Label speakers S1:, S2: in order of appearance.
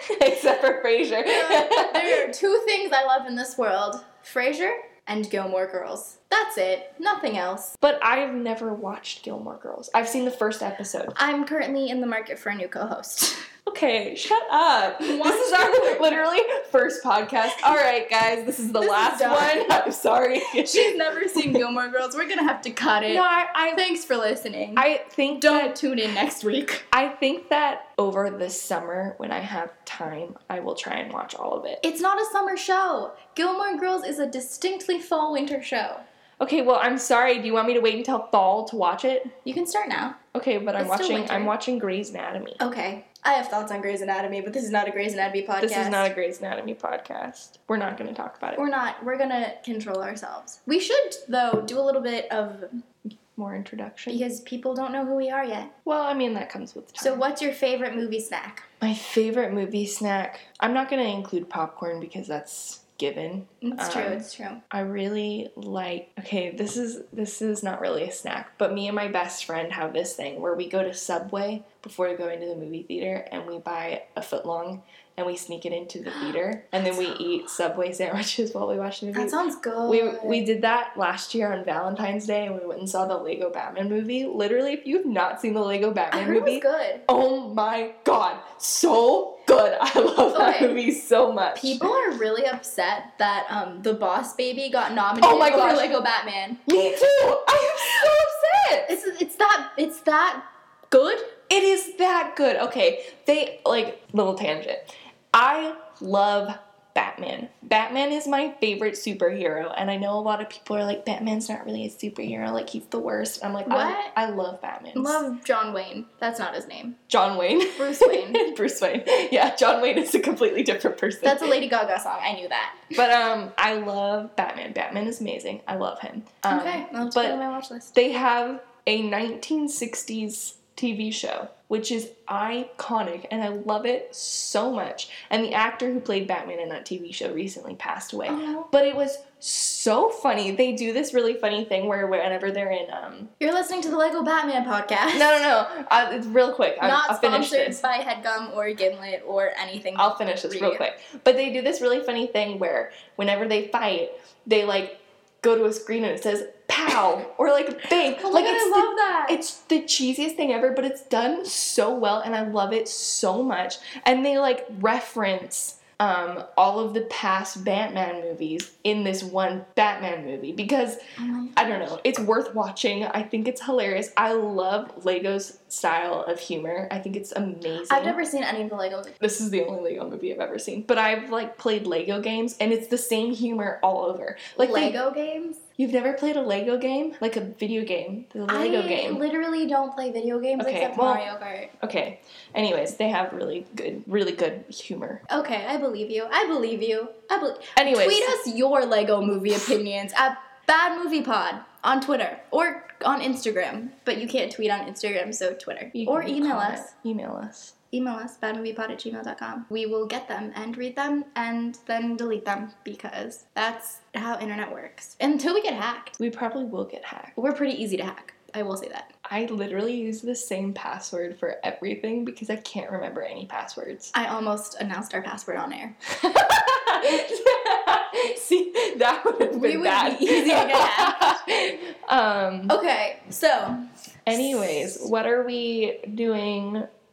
S1: Except for Frasier.
S2: there are two things I love in this world Frasier and Gilmore Girls. That's it. Nothing else.
S1: but I've never watched Gilmore Girls. I've seen the first episode.
S2: I'm currently in the market for a new co host.
S1: Okay, shut up.
S2: Watch
S1: This is our literally first podcast. All right, guys, this is the
S2: This is
S1: last
S2: dumb.
S1: one. I'm sorry.
S2: She's never seen Gilmore Girls. We're gonna have to cut it.
S1: no, I, I,
S2: Thanks for listening.
S1: I think
S2: Don't
S1: that-
S2: tune in next week.
S1: I think that over the summer, when I have time, I will try and watch all of it.
S2: It's not a summer show. Gilmore Girls is a distinctly fall winter show.
S1: Okay, well, I'm sorry. Do you want me to wait until fall to watch it?
S2: You can start now.
S1: Okay, but I'm
S2: It's still
S1: watching.
S2: winter.
S1: I'm watching Grey's Anatomy.
S2: Okay. I have thoughts on Grey's Anatomy, but this is not a Grey's Anatomy podcast.
S1: This is not a Grey's Anatomy podcast. We're not going to talk about it.
S2: We're not. We're gonna control ourselves. We should though do a little bit of
S1: More introduction.
S2: because people don't know who we are yet.
S1: Well, I mean that comes with time.
S2: So, what's your favorite movie snack?
S1: my favorite movie snack? I'm not going to include popcorn because that's given.
S2: It's true.
S1: Um,
S2: It's true.
S1: I really like okay, this is this is not really a snack, but me and my best friend have this thing where we go to Subway before we go into the movie theater and we buy a foot long and we sneak it into the theater and then we eat Subway sandwiches while we watch the movie.
S2: That sounds good.
S1: We, we did that last year on Valentine's Day and we went and saw the Lego Batman movie. Literally, if you've not seen the Lego
S2: I
S1: Batman
S2: heard it was
S1: movie,
S2: good.
S1: oh my god, so good. I love that
S2: Okay.
S1: movie so much.
S2: People are really upset that um, the Boss Baby got nominated
S1: Oh my
S2: for
S1: gosh.
S2: Lego Batman.
S1: Me too! I am so upset!
S2: It's it's that it's that good.
S1: It is that good. Okay, they like little tangent. I love Batman. Batman is my favorite superhero, and I know a lot of people are like, Batman's not really a superhero, like he's the worst. I'm like,
S2: What?
S1: I, I love Batman.
S2: Love John Wayne. That's not his name.
S1: John Wayne.
S2: Bruce Wayne.
S1: Bruce Wayne. Yeah, John Wayne is a completely different person.
S2: That's a Lady Gaga song. I knew that.
S1: but um, I love Batman. Batman is amazing. I love him. Um,
S2: Okay, I'll put it on
S1: but
S2: my watch list.
S1: they have a 1960s TV show, which is iconic, and I love it so much. And the actor who played Batman in that TV show recently passed away.
S2: Oh.
S1: But it was so funny. They do this really funny thing where whenever they're in um
S2: You're listening to the Lego Batman podcast.
S1: no no no uh, it's real quick I,
S2: Not
S1: I'll finish
S2: sponsored
S1: this.
S2: by Headgum or Gimlet or anything.
S1: I'll finish this real
S2: Really?
S1: quick. But they do this really funny thing where whenever they fight, they like go to a screen and it says pow or like bang.
S2: Oh my
S1: like
S2: God,
S1: it's
S2: I
S1: the-
S2: love that.
S1: it's the cheesiest thing ever, but it's done so well and I love it so much. And they like reference um, all of the past Batman movies in this one Batman movie because I don't know. It's worth watching. I think it's hilarious. I love Lego's style of humor. I think it's amazing.
S2: I've never seen any of the Lego.
S1: this is the only Lego movie I've ever seen, but I've like played Lego games and it's the same humor all over. Like they-
S2: Lego games.
S1: you've never played a Lego game, like a video game, the Lego
S2: I
S1: game.
S2: literally don't play video games
S1: Okay,
S2: except
S1: well-
S2: Mario Kart.
S1: Okay. Anyways, they have really good, really good humor.
S2: Okay, I believe you. I believe you. I believe.
S1: Anyways,
S2: Tweet us your Lego movie opinions at Bad Movie Pod on Twitter or on Instagram. But you can't tweet on Instagram, so Twitter.
S1: you
S2: Or
S1: can
S2: email
S1: comment.
S2: us.
S1: Email us.
S2: Email us, badmoviepod at gmail.com. We will get them and read them and then delete them because that's how internet works. Until we get hacked.
S1: We probably will get hacked.
S2: We're pretty easy to hack. I will say that.
S1: I literally use the same password for everything because I can't remember any passwords.
S2: I almost announced our password on air.
S1: See, that would have been
S2: We would
S1: bad.
S2: be easy to get hacked.
S1: um.
S2: Okay, so
S1: Anyways, what are we doing